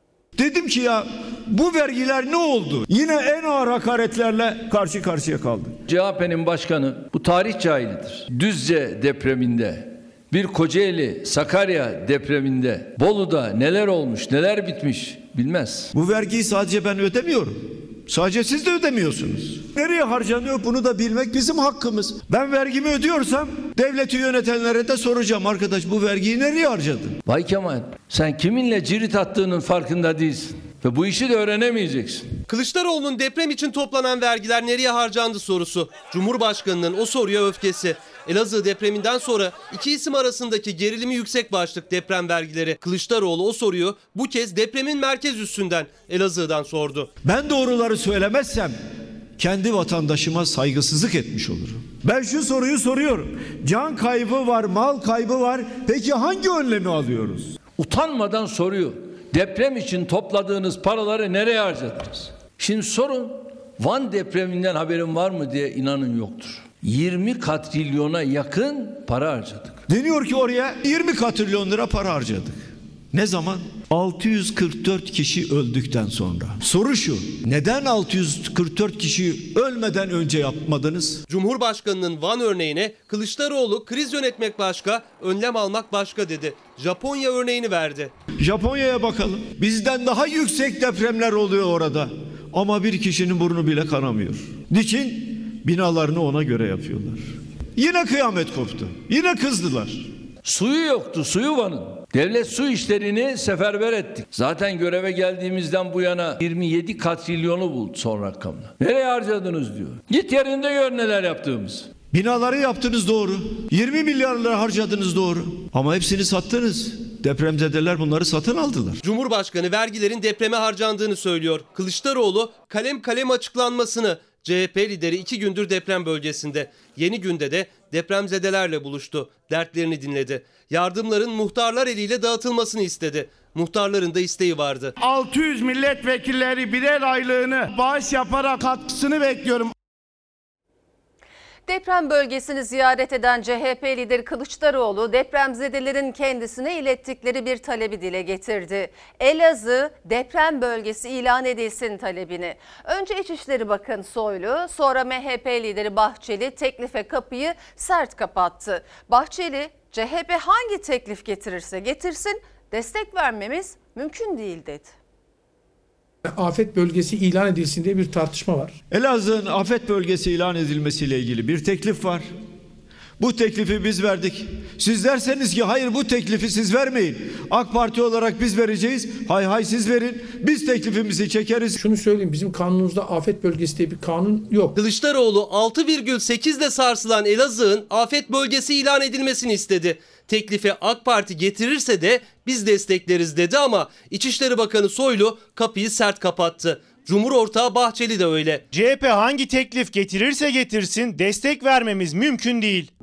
Dedim ki ya bu vergiler ne oldu? Yine en ağır hakaretlerle karşı karşıya kaldık. CHP'nin başkanı bu tarih cahilidir. Düzce depreminde, bir Kocaeli, Sakarya depreminde, Bolu'da neler olmuş, neler bitmiş bilmez. Bu vergiyi sadece ben ödemiyorum. Sadece siz de ödemiyorsunuz. Nereye harcanıyor bunu da bilmek bizim hakkımız. Ben vergimi ödüyorsam devleti yönetenlere de soracağım arkadaş bu vergiyi nereye harcadın? Vay Kemal sen kiminle cirit attığının farkında değilsin. Ve bu işi de öğrenemeyeceksin. Kılıçdaroğlu'nun deprem için toplanan vergiler nereye harcandı sorusu. Cumhurbaşkanının o soruya öfkesi. Elazığ depreminden sonra iki isim arasındaki gerilimi yüksek başlık deprem vergileri. Kılıçdaroğlu o soruyu bu kez depremin merkez üssünden Elazığ'dan sordu. Ben doğruları söylemezsem kendi vatandaşıma saygısızlık etmiş olurum. Ben şu soruyu soruyorum. Can kaybı var, mal kaybı var. Peki hangi önlemi alıyoruz? Utanmadan soruyor. Deprem için topladığınız paraları nereye harcadınız? Şimdi sorun Van depreminden haberin var mı diye inanın yoktur. 20 katrilyona yakın para harcadık. Deniyor ki oraya 20 katrilyon lira para harcadık. Ne zaman? 644 kişi öldükten sonra. Soru şu. Neden 644 kişi ölmeden önce yapmadınız? Cumhurbaşkanının Van örneğine Kılıçdaroğlu kriz yönetmek başka, önlem almak başka dedi. Japonya örneğini verdi. Japonya'ya bakalım. Bizden daha yüksek depremler oluyor orada. Ama bir kişinin burnu bile kanamıyor. Niçin? Binalarını ona göre yapıyorlar. Yine kıyamet koptu. Yine kızdılar. Suyu yoktu, suyu Van'ın. Devlet su işlerini seferber ettik. Zaten göreve geldiğimizden bu yana 27 katrilyonu buldu son rakamla. Nereye harcadınız diyor. Git yerinde gör neler yaptığımız. Binaları yaptınız doğru. 20 milyar lira harcadınız doğru. Ama hepsini sattınız. Depremzedeler bunları satın aldılar. Cumhurbaşkanı vergilerin depreme harcandığını söylüyor. Kılıçdaroğlu kalem kalem açıklanmasını CHP lideri iki gündür deprem bölgesinde. Yeni günde de depremzedelerle buluştu. Dertlerini dinledi. Yardımların muhtarlar eliyle dağıtılmasını istedi. Muhtarların da isteği vardı. 600 milletvekilleri birer aylığını bağış yaparak katkısını bekliyorum. Deprem bölgesini ziyaret eden CHP lideri Kılıçdaroğlu depremzedelerin kendisine ilettikleri bir talebi dile getirdi. Elazığ deprem bölgesi ilan edilsin talebini. Önce İçişleri Bakanı Soylu, sonra MHP lideri Bahçeli teklife kapıyı sert kapattı. Bahçeli, CHP hangi teklif getirirse getirsin destek vermemiz mümkün değil dedi afet bölgesi ilan edilsin diye bir tartışma var. Elazığ'ın afet bölgesi ilan edilmesiyle ilgili bir teklif var. Bu teklifi biz verdik. Siz derseniz ki hayır bu teklifi siz vermeyin. AK Parti olarak biz vereceğiz. Hay hay siz verin. Biz teklifimizi çekeriz. Şunu söyleyeyim bizim kanunumuzda afet bölgesi diye bir kanun yok. Kılıçdaroğlu 6,8 ile sarsılan Elazığ'ın afet bölgesi ilan edilmesini istedi. Teklifi AK Parti getirirse de biz destekleriz dedi ama İçişleri Bakanı Soylu kapıyı sert kapattı. Cumhur ortağı Bahçeli de öyle. CHP hangi teklif getirirse getirsin destek vermemiz mümkün değil.